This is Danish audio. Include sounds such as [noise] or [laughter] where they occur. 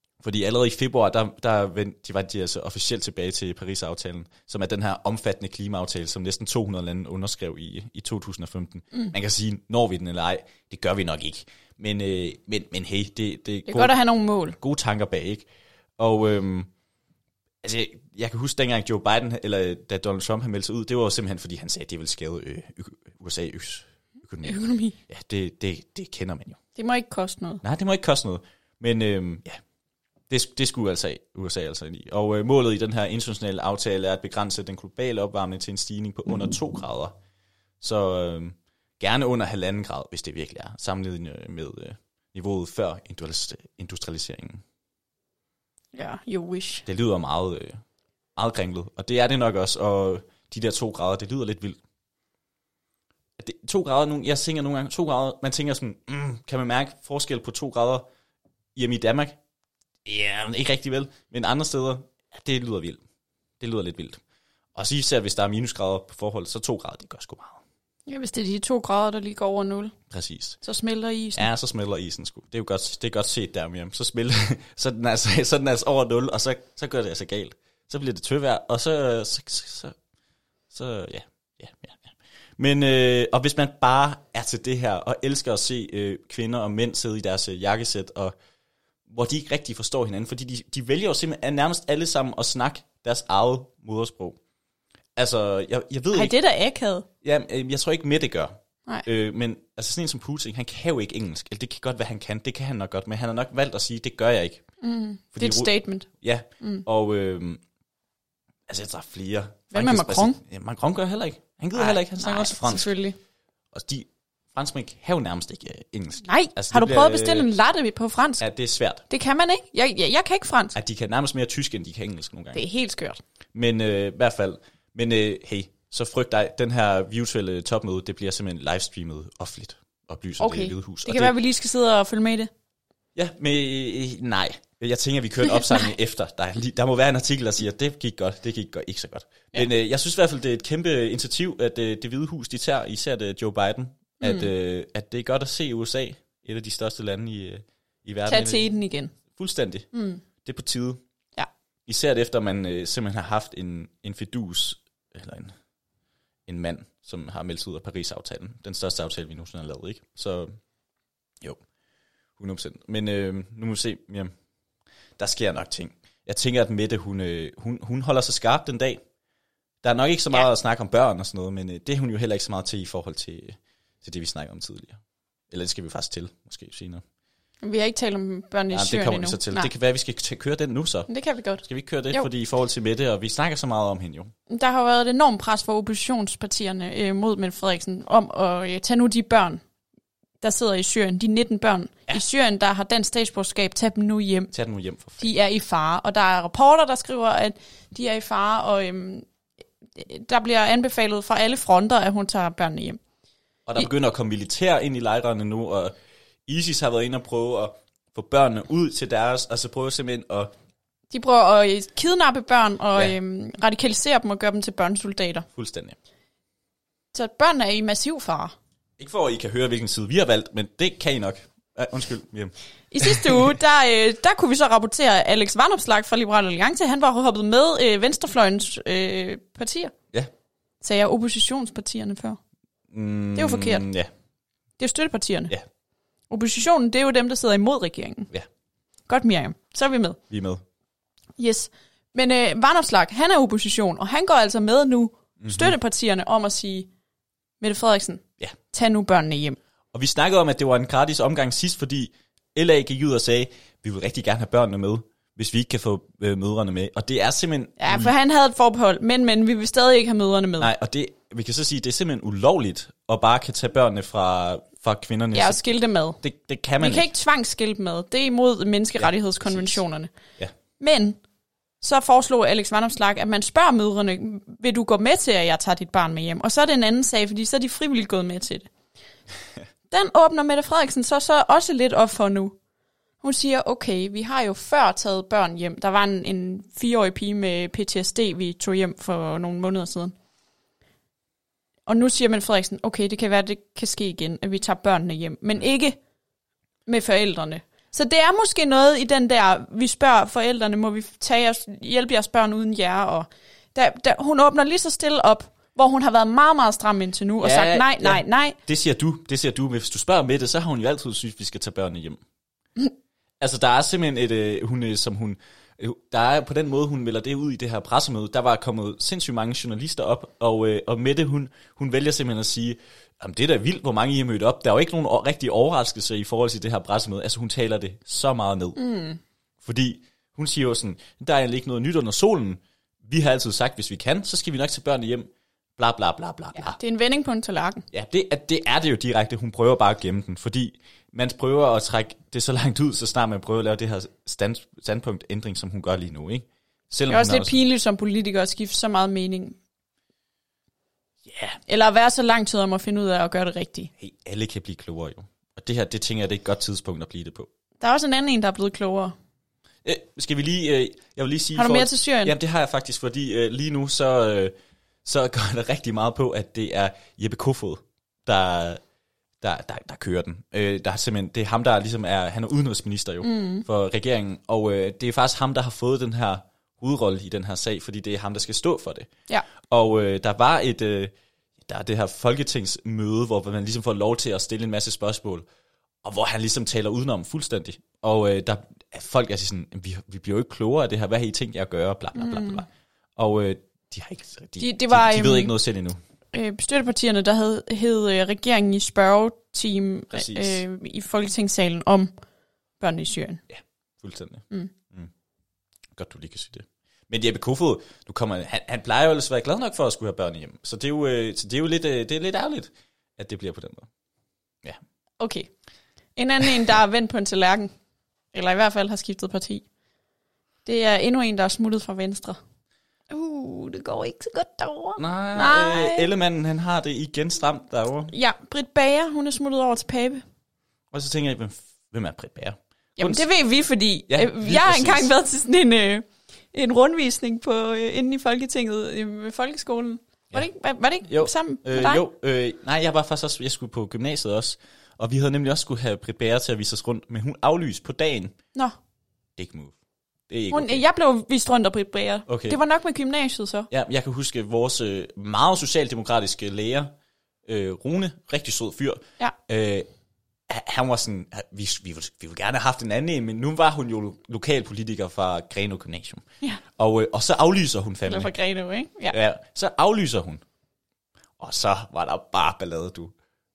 fordi allerede i februar, der, der vendte, de var de altså officielt tilbage til Paris-aftalen, som er den her omfattende klimaaftale, som næsten 200 lande underskrev i, i 2015. Mm. Man kan sige, når vi den eller ej, det gør vi nok ikke. Men, øh, men, men hey, det, det, Det er godt at have nogle mål. gode tanker bag, ikke? Og øhm, altså, jeg, jeg kan huske dengang Joe Biden, eller da Donald Trump han meldte sig ud, det var jo simpelthen, fordi han sagde, at det ville skade øh, ø- USA øs, økonomi. Økonomi. Ja, det, det, det kender man jo. Det må ikke koste noget. Nej, det må ikke koste noget. Men øhm, ja, det, det skulle altså USA altså ind i. Og øh, målet i den her internationale aftale er at begrænse den globale opvarmning til en stigning på under 2 grader. Så øh, gerne under halvanden grad, hvis det virkelig er, sammenlignet med øh, niveauet før industrialis- industrialiseringen. Ja, you wish. Det lyder meget, øh, meget kringlet, og det er det nok også, og de der to grader, det lyder lidt vildt. At Det, to grader, nu, jeg tænker nogle gange, to grader, man tænker sådan, mm, kan man mærke forskel på to grader hjemme i Danmark? Ja, men ikke rigtig vel, men andre steder, ja, det lyder vildt. Det lyder lidt vildt. Og så især, hvis der er minusgrader på forhold, så to grader, det gør sgu meget. Ja, hvis det er de to grader, der lige går over 0, Præcis. så smelter isen. Ja, så smelter isen sgu. Det er jo godt, det er godt set der, Miriam. Så, smelter, [laughs] så, er den altså, så er den altså over 0, og så, så gør det altså galt. Så bliver det tøvejr, og så, så, så, så, så ja, ja, ja, ja. Men, øh, og hvis man bare er til det her, og elsker at se øh, kvinder og mænd sidde i deres øh, jakkesæt, og hvor de ikke rigtig forstår hinanden, fordi de, de vælger jo simpelthen nærmest alle sammen at snakke deres eget modersprog. Altså, jeg, jeg ved Ej, ikke... det er da akavet. Ja, øh, jeg tror ikke, Mette gør. Nej. Øh, men altså sådan en som Putin, han kan jo ikke engelsk. Eller det kan godt være, han kan. Det kan han nok godt. Men han har nok valgt at sige, det gør jeg ikke. Mm, det Fordi er et Ru- statement. Ja. Mm. Og øh, altså, jeg tager flere. Hvad med Frankrigs Macron? præsident- Ja, Macron gør heller ikke. Han gider heller ikke. Han snakker nej, også fransk. selvfølgelig. Og de franskmænd kan jo nærmest ikke øh, engelsk. Nej, Altså, altså, har det du bliver- prøvet at bestille en latte på fransk? Ja. Ja, det er svært. Det kan man ikke. Jeg, jeg, jeg kan ikke fransk. At de kan nærmest mere tysk, end de kan engelsk nogle gange. Det er helt skørt. Men øh, i hvert fald, men øh, hey, så frygt dig, den her virtuelle topmøde, det bliver simpelthen livestreamet offentligt, oplyser det Okay, i Hvide Hus. det Og kan være, at vi lige skal sidde og følge med i det. Ja, men øh, nej. Jeg tænker, vi [laughs] kører en opsamling efter. Der, er lige- der må være en artikel, der siger, at det gik godt, det gik godt, ikke så godt. Ja. Men øh, jeg synes i hvert fald, det er et kæmpe initiativ, at øh, det hvide hus, de tager, især det Joe Biden, at, øh, at det er godt at se USA, et af de største lande i, øh, i verden. Tag til den igen. Fuldstændig. Mm. Det er på tide. Ja. Især efter, man øh, simpelthen har haft en, en fidus, eller en, en mand, som har meldt sig ud af Paris-aftalen. Den største aftale, vi nogensinde har lavet, ikke? Så jo, 100%. Men øh, nu må vi se, jamen, der sker nok ting. Jeg tænker, at Mette, hun, øh, hun, hun holder sig skarp den dag. Der er nok ikke så meget ja. at snakke om børn og sådan noget, men øh, det er hun jo heller ikke så meget til i forhold til, øh, til det, vi snakker om tidligere. Eller det skal vi faktisk til, måske senere. Vi har ikke talt om børnene i Nej, det Syrien kommer vi endnu. så til. Nej. Det kan være, at vi skal t- køre den nu så. Men det kan vi godt. Skal vi ikke køre det? Jo. Jo. Fordi i forhold til Mette, og vi snakker så meget om hende jo. Der har jo været et enormt pres fra oppositionspartierne øh, mod Mette Frederiksen om at øh, tage nu de børn, der sidder i Syrien, de 19 børn ja. i Syrien, der har dansk statsborgerskab, tag dem nu hjem. Tag den nu hjem for fanden. de er i fare. Og der er rapporter, der skriver, at de er i fare, og øhm, der bliver anbefalet fra alle fronter, at hun tager børnene hjem. Og der begynder at komme militær ind i lejrene nu, og ISIS har været inde og prøve at få børnene ud til deres, og så prøve simpelthen at... De prøver at øh, kidnappe børn og Ja. ja. øhm, radikalisere dem og gøre dem til børnesoldater. Fuldstændig. Så børnene er i massiv fare. Ikke for, at I kan høre, hvilken side vi har valgt, men det kan I nok. Uh, undskyld, Miriam. I sidste uge, der, øh, der kunne vi så rapportere, at Alex Varnopslag fra Liberal Alliance, han var hoppet med øh, venstrefløjens øh, partier. Ja. Sagde jeg oppositionspartierne før. Mm, det er jo forkert. Ja, Det er jo støttepartierne. Ja. Oppositionen, det er jo dem, der sidder imod regeringen. Ja. Godt, Miriam. Så er vi med. vi er med. Yes. Men øh, Varnopslag, han er opposition, og han går altså med nu Mhm. mm-hmm. støttepartierne om at sige, Mette Frederiksen, Ja. tag nu børnene hjem. Og vi snakkede om, at det var en gratis omgang sidst, fordi LA gik ud og sagde, vi vil rigtig gerne have børnene med. hvis vi ikke kan få øh, mødrene med. Og det er simpelthen... Ja, for han havde et forbehold, men, men vi vil stadig ikke have møderne med. Mhm. Nej, og det, vi kan så sige, det er simpelthen ulovligt at bare kan tage børnene fra, fra kvinderne. Ja, og Så skille dem med. det, det kan man Vi kan ikke tvangsskille dem med. Det er imod menneskerettighedskonventionerne. Ja. Men så foreslog Alex Vandomslag, at man spørger mødrene, vil du gå med til, at jeg tager dit barn med hjem? Og så er det en anden sag, fordi så er de frivilligt gået med til det. Den åbner Mette Frederiksen så, så også lidt op for nu. Hun siger, okay, vi har jo før taget børn hjem. Der var en, en fireårig pige med PTSD, vi tog hjem for nogle måneder siden. Og nu siger Mette Frederiksen, okay, det kan være, det kan ske igen, at vi tager børnene hjem. Men ikke med forældrene. Så det er måske noget i den der, vi spørger forældrene, må vi tage jeres, hjælpe jeres børn uden jer? Og der, der, hun åbner lige så stille op, hvor hun har været meget, meget stram indtil nu, ja, og Ja, sagt nej, ja. nej, nej. Det siger du, det siger du. Men Hvis du spørger Mette, så har hun jo altid synes, vi skal tage børnene hjem. altså, der er simpelthen et, øh, hun, øh, som hun... øh, Der er på den måde, hun melder det ud i det her pressemøde. Der var kommet sindssygt mange journalister op, og, øh, og Mette, hun, hun vælger simpelthen at sige, Jamen, det er da vildt, hvor mange I har mødt op. Der er jo ikke nogen o- rigtig overraskelse i forhold til det her pressemøde. Altså, hun taler det så meget ned. Mm. Fordi hun siger jo sådan, der er egentlig ikke noget nyt under solen. Vi har altid sagt, hvis vi kan, så skal vi nok tage børnene hjem. Bla, bla, bla, bla, bla. Det er en vending på en tallerken. Ja, det, er- det er det jo direkte. Hun prøver bare at gemme den, fordi man prøver at trække det så langt ud, så snart man prøver at lave det her stand, standpunktændring, som hun gør lige nu, ikke? Selvom Det er også hun lidt pinligt som politiker at skifte så meget mening. Ja. Yeah. Eller at være så lang tid om at finde ud af at gøre det rigtige. Hey, alle kan blive klogere jo. Og det her, det tænker jeg, det er et godt tidspunkt at blive det på. Der er også en anden en, der er blevet klogere. Øh, skal vi lige... Øh, jeg vil lige sige... Har du for- mere til Syrien? Jamen, det har jeg faktisk, fordi øh, lige nu, så, øh, så [laughs] går det rigtig meget på, at det er Jeppe Kofod, der, der, der, der kører den. Øh, der er simpelthen, det er ham, der ligesom er... Han er udenrigsminister jo mm. for regeringen, og øh, det er faktisk ham, der har fået den her hovedrolle i den her sag, fordi det er ham, der skal stå for det. Ja. Og øh, der var et, øh, der er det her folketingsmøde, hvor man ligesom får lov til at stille en masse spørgsmål, og hvor han ligesom taler udenom fuldstændig. Og øh, der er folk, der siger sådan, vi, vi bliver jo ikke klogere af det her, hvad har I tænkt jer at gøre, bla bla bla. bla. Og øh, de, har ikke, de, Mm. De- de, det de, var, de, de ved øhm, ikke noget selv endnu. øh, støttepartierne, der hed, hed øh, regeringen i spørgeteam Præcis. øh, i Folketingssalen om børnene i Syrien. Fuldstændig. Mm. Mm. Godt, du lige kan sige det. Men Jeppe Kofod, nu kommer, han, han plejer jo ellers at være glad nok for at skulle have børn hjem. Så det er jo, øh, så det er jo lidt, øh, det er lidt ærgerligt, at det bliver på den måde. Okay. En anden en, der er vendt på en tallerken, eller i hvert fald har skiftet parti, det er endnu en, der er smuttet fra Venstre. Uh, det går ikke så godt derovre. Nej, Nej. Øh, Ellemann, han har det igen stramt derovre. Ja, Britt Bager, hun er smuttet over til Pape. Og så tænker jeg, hvem, f- hvem er Britt Bager? Jamen, Unds- det ved vi, fordi Ja, ja, lige øh, jeg har præcis. engang været til sådan en, øh, en rundvisning på øh, inde i Folketinget øh, med folkeskolen. Var, Ja. det ikke, var, var det ikke Jo, sammen med Øh, dig? jo, øh, nej, jeg var faktisk også, jeg skulle på gymnasiet også, og vi havde nemlig også skulle have Britt Bager til at vise os rundt, men hun aflyste på dagen. Det Nå, er ikke move. Det er ikke Hun, okay. okay. Jeg blev vist rundt af Britt Bager. Okay. Det var nok med gymnasiet så. Ja, jeg kan huske vores øh, meget socialdemokratiske lærer, øh, Rune, rigtig sød fyr. Ja. Øh, han- han var sådan, han- vi, vi, ville- vi ville gerne have haft en anden en, men nu var hun jo lo- lokalpolitiker fra Greno Gymnasium. Ja. Og, øh, og så aflyser hun Eller fandme. fra Greno, ikke? Ja. Ja, så aflyser hun. Og så var der bare ballade, du.